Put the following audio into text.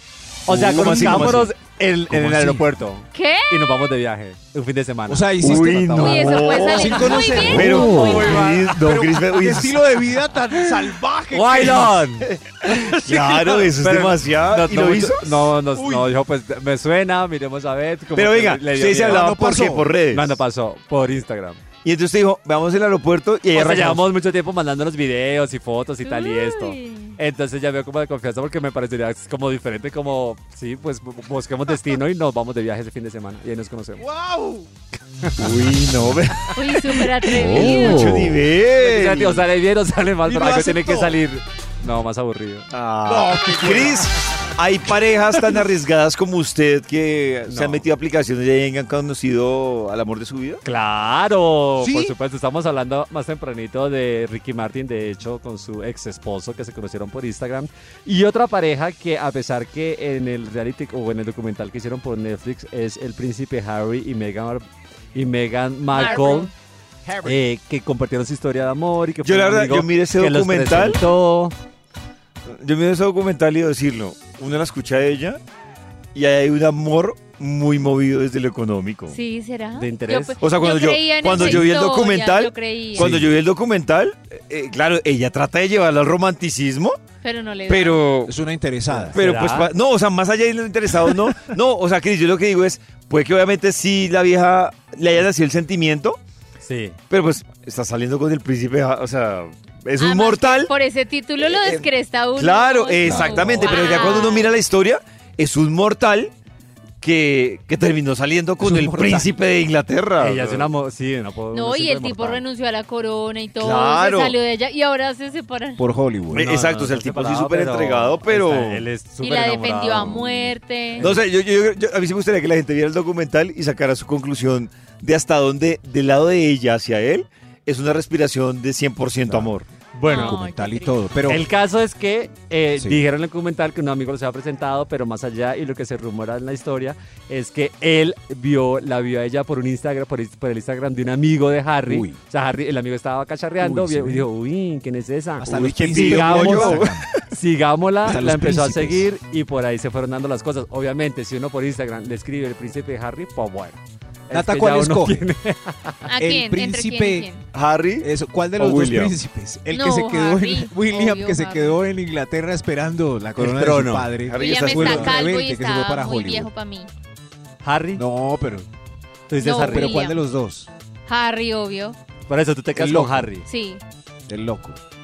O sea, Uh, ¿cómo así, cómo conozcámonos en, en ¿Cómo el así? aeropuerto ¿Qué? y nos vamos de viaje un fin de semana. O sea, hiciste Uy, no. Uy, eso puede salir Sin muy conocer. bien. Pero, Uy, Uy, va. no, Cris, Pero, uy, qué es- estilo de vida tan salvaje. ¡Why not? Claro, eso es Pero- demasiado. No, ¿Y no, lo hizo? No, no, Uy. no, dijo, pues me suena, miremos a ver. como Pero que venga, le dio usted se miedo. hablaba No por pasó. qué, por redes. No, no pasó, por Instagram. Y entonces dijo, vamos al aeropuerto y ahí O sea, arrancamos. llevamos mucho tiempo mandándonos videos y fotos y tal y esto. Uy. Entonces ya veo como de confianza porque me parecería como diferente, como, sí, pues bu- busquemos destino y nos vamos de viaje ese fin de semana y ahí nos conocemos. ¡Wow! Uy, no, ve- Uy, súper Oh, atrevido. mucho O sea, tío, nivel. sale bien o sale mal, Y pero lo algo tiene que aceptó. salir. No, más aburrido. Ah. Cris, hay parejas tan arriesgadas como usted que se No. han metido a aplicaciones y hayan conocido al amor de su vida. Claro, ¿Sí? por supuesto. Estamos hablando más tempranito de Ricky Martin, de hecho, con su ex esposo que se conocieron por Instagram. Y otra pareja que, a pesar que en el reality o en el documental que hicieron por Netflix es el príncipe Harry y Meghan, Mar- y Meghan Markle. Markle. eh, que compartieron su historia de amor y que Yo fue la un verdad, amigo yo miré ese que los documental. presentó. Yo miré ese documental y debo decirlo. Uno la escucha a ella y hay un amor muy movido desde lo económico. Sí, será. de Yo, interés. pues, o sea, cuando yo, creía en cuando esa yo vi el historia, documental, yo creía. cuando yo vi el documental, eh, claro, ella trata de llevarlo al romanticismo, Pero no le da. pero es una interesada. Pero ¿Será? pues pa- no, o sea, más allá de lo interesado, no. No, o sea, Cris, yo lo que digo es, puede que obviamente sí la vieja le haya nacido el sentimiento. Sí. Pero pues está saliendo con el príncipe, ah, o sea, es un Además, mortal. Por ese título lo descresta uno. eh, Claro, ¿no? exactamente, pero ya Ah. cuando uno mira la historia, es un mortal que, que terminó saliendo con el príncipe de Inglaterra. Ella es una mo- sí, una No, y el tipo renunció a la corona y todo, Claro. se salió de ella y ahora se separan. Por Hollywood. Eh, exacto, o sea, el tipo sí súper entregado, pero... él es Y la defendió a muerte. No sé, yo, yo- yo- a mí sí me gustaría que la gente viera el documental y sacara su conclusión de hasta dónde, del lado de ella hacia él, es una respiración de 100% amor. Bueno. documental y todo. Pero el caso es que eh, Sí. dijeron en el documental que un amigo los había presentado, pero más allá y lo que se rumora en la historia es que él vio la vio a ella por un Instagram por, por el Instagram de un amigo de Harry. Uy. O sea, Harry el amigo estaba cacharreando Uy, sí. vio- y dijo, "Uy, ¿quién es esa?" Hasta Uy, los que príncipes vio sigámosla, por sigámosla, Hasta la los empezó a seguir príncipes. y por ahí se fueron dando las cosas. Obviamente, si uno por Instagram le escribe el príncipe de Harry, pues bueno. es Nata, que ya ¿cuál uno escoge? tiene- ¿A el quién? ¿Entre quién y príncipe- quién? Harry. Eso, ¿Cuál de o los dos William? príncipes? El que No, se quedó Harry, en, William, obvio, que se Harry. quedó en Inglaterra esperando la corona de su trono. padre. Harry William está Fue el está calvo y rebelde que se fue está para muy Hollywood. viejo para mí. Harry, No, pero, tú dices No, Harry. pero ¿cuál William. de los dos? Harry, obvio. Por eso tú te quedas El con loco. Harry. Sí. El loco.